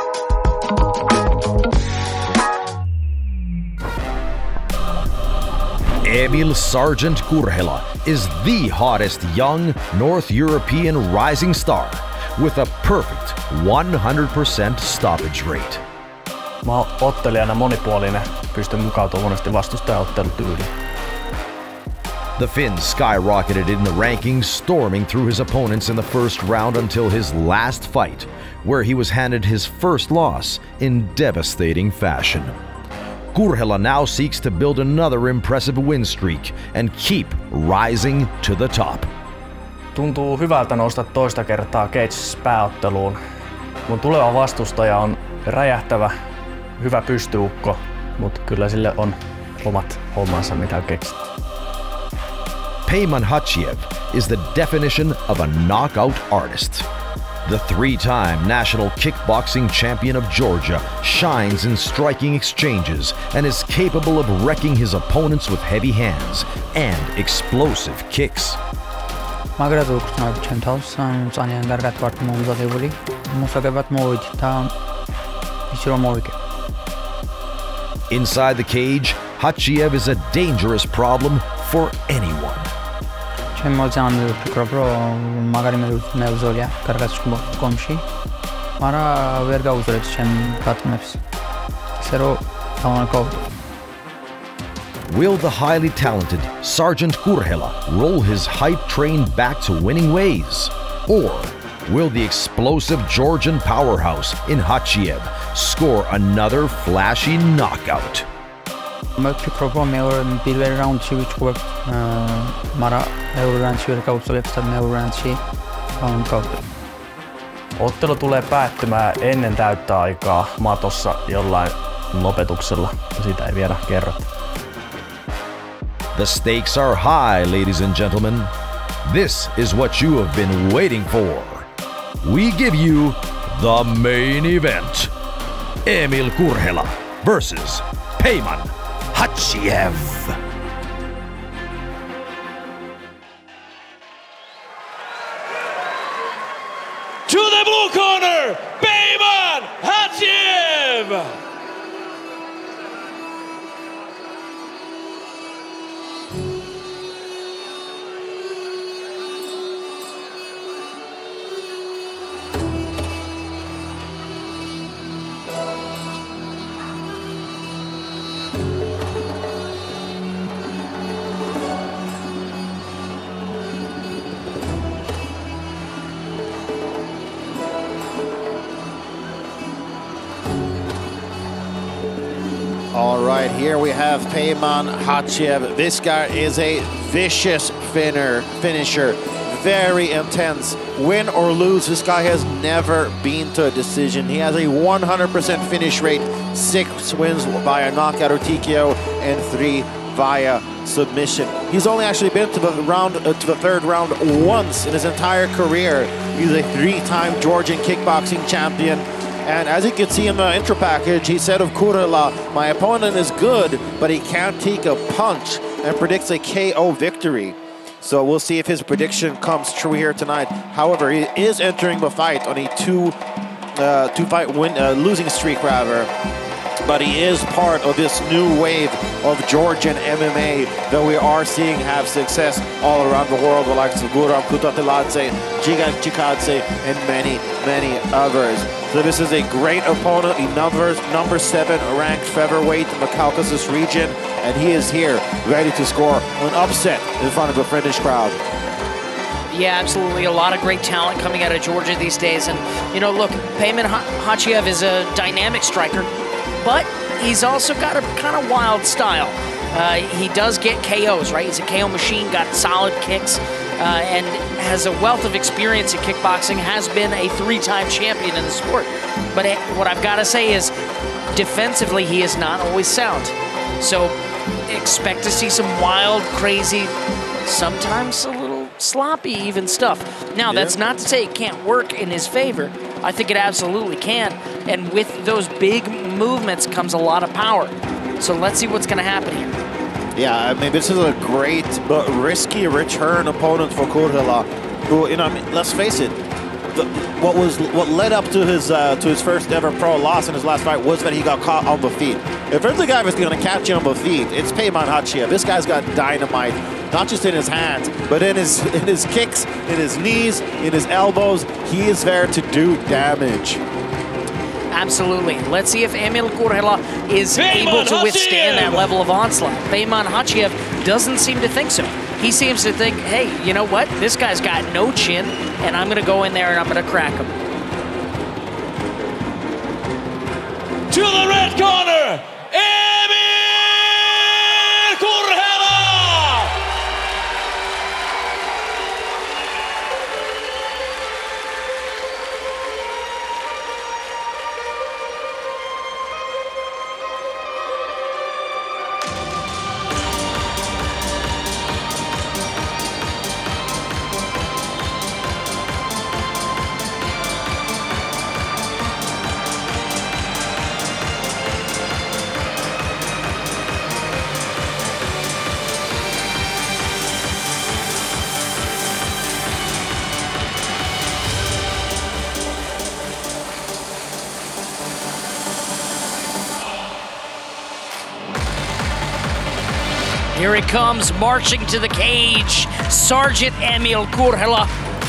Emil Sergeant Kurhela is the hottest young North European rising star with a perfect 100% stoppage rate. Mä oon ottelijana monipuolinen, pystyn mukautumaan monesti. The Finn skyrocketed in the rankings, storming through his opponents in the first round until his last fight, where he was handed his first loss in devastating fashion. Kurhela now seeks to build another impressive win streak and keep rising to the top. Tuntuu hyvältä nousta toista kertaa Cage pääotteluun. Mun tuleva vastustaja on räjähtävä, hyvä pystyukko, mutta kyllä sille on omat hommansa mitä on keksitty. Peyman Hachiev is the definition of a knockout artist. The three time national kickboxing champion of Georgia shines in striking exchanges and is capable of wrecking his opponents with heavy hands and explosive kicks. მაგრამ უბრალოდ ჩემ თავს ძალიან კარგად ვარ მომზადებული. მოსაგებად მოვიდით და ის რომ მოვიგე. Inside the cage, Hachiev is a dangerous problem for anyone. ჩემ მოძან ვფიქრობ რომ მაგარი მე მეუზოლია კარგად კომში. მაგრამ ვერ გაუძლებს ჩემ ბატონებს. ისე რომ დავანაკავ Will the highly talented Sergeant Kurhela roll his hype train back to winning ways? Or will the explosive Georgian powerhouse in Haciev score another flashy knockout? Mött programmeer round two, which worked uh, Mara Euroranchi, eli Kautsalipsan Euroranchi, on kautta. Ottelu tulee päättymään ennen täyttä aikaa matossa jollain lopetuksella, ja sitä ei vielä kerrota. The stakes are high, ladies and gentlemen. This is what you have been waiting for. We give you the main event Emil Kurhela versus Peyman Haciev. Right, here we have Peyman Haciev. This guy is a vicious finner, finisher, very intense. Win or lose, this guy has never been to a decision. He has a 100% finish rate, six wins via knockout or TKO, and three via submission. He's only actually been to the round, uh, to the third round once in his entire career. He's a three-time Georgian kickboxing champion and as you can see in the intro package, he said of Kurhela, my opponent is good, but he can't take a punch and predicts a KO victory. So we'll see if his prediction comes true here tonight. However, he is entering the fight on a two, uh, two fight win, uh, losing streak rather but he is part of this new wave of Georgian MMA that we are seeing have success all around the world, the likes of Guram Gigan Chikadze, and many, many others. So this is a great opponent, a number, number seven ranked featherweight in the Caucasus region, and he is here ready to score an upset in front of a Finnish crowd. Yeah, absolutely. A lot of great talent coming out of Georgia these days. And, you know, look, Peyman Haciev is a dynamic striker but he's also got a kind of wild style. Uh, he does get KOs, right? He's a KO machine, got solid kicks, uh, and has a wealth of experience in kickboxing, has been a three-time champion in the sport. But it, what I've got to say is, defensively, he is not always sound. So expect to see some wild, crazy, sometimes a little sloppy even stuff. Now, yeah. that's not to say it can't work in his favor. I think it absolutely can. And with those big movements comes a lot of power. So let's see what's going to happen here. Yeah, I mean, this is a great but risky return opponent for Kurhela, who, you know, I mean, let's face it, the, what was what led up to his uh, to his first ever pro loss in his last fight was that he got caught on the feet. If there's a guy that's going to catch you on the feet, it's Peyman Haciev. This guy's got dynamite, not just in his hands, but in his in his kicks, in his knees, in his elbows. He is there to do damage. Absolutely. Let's see if Emil Kurhela is Peyman able to withstand that level of onslaught. Peyman Haciev doesn't seem to think so. He seems to think, hey, you know what? This guy's got no chin, and I'm going to go in there and I'm going to crack him. To the red corner, Emil Here he comes, marching to the cage. Sergeant Emil Kurhela,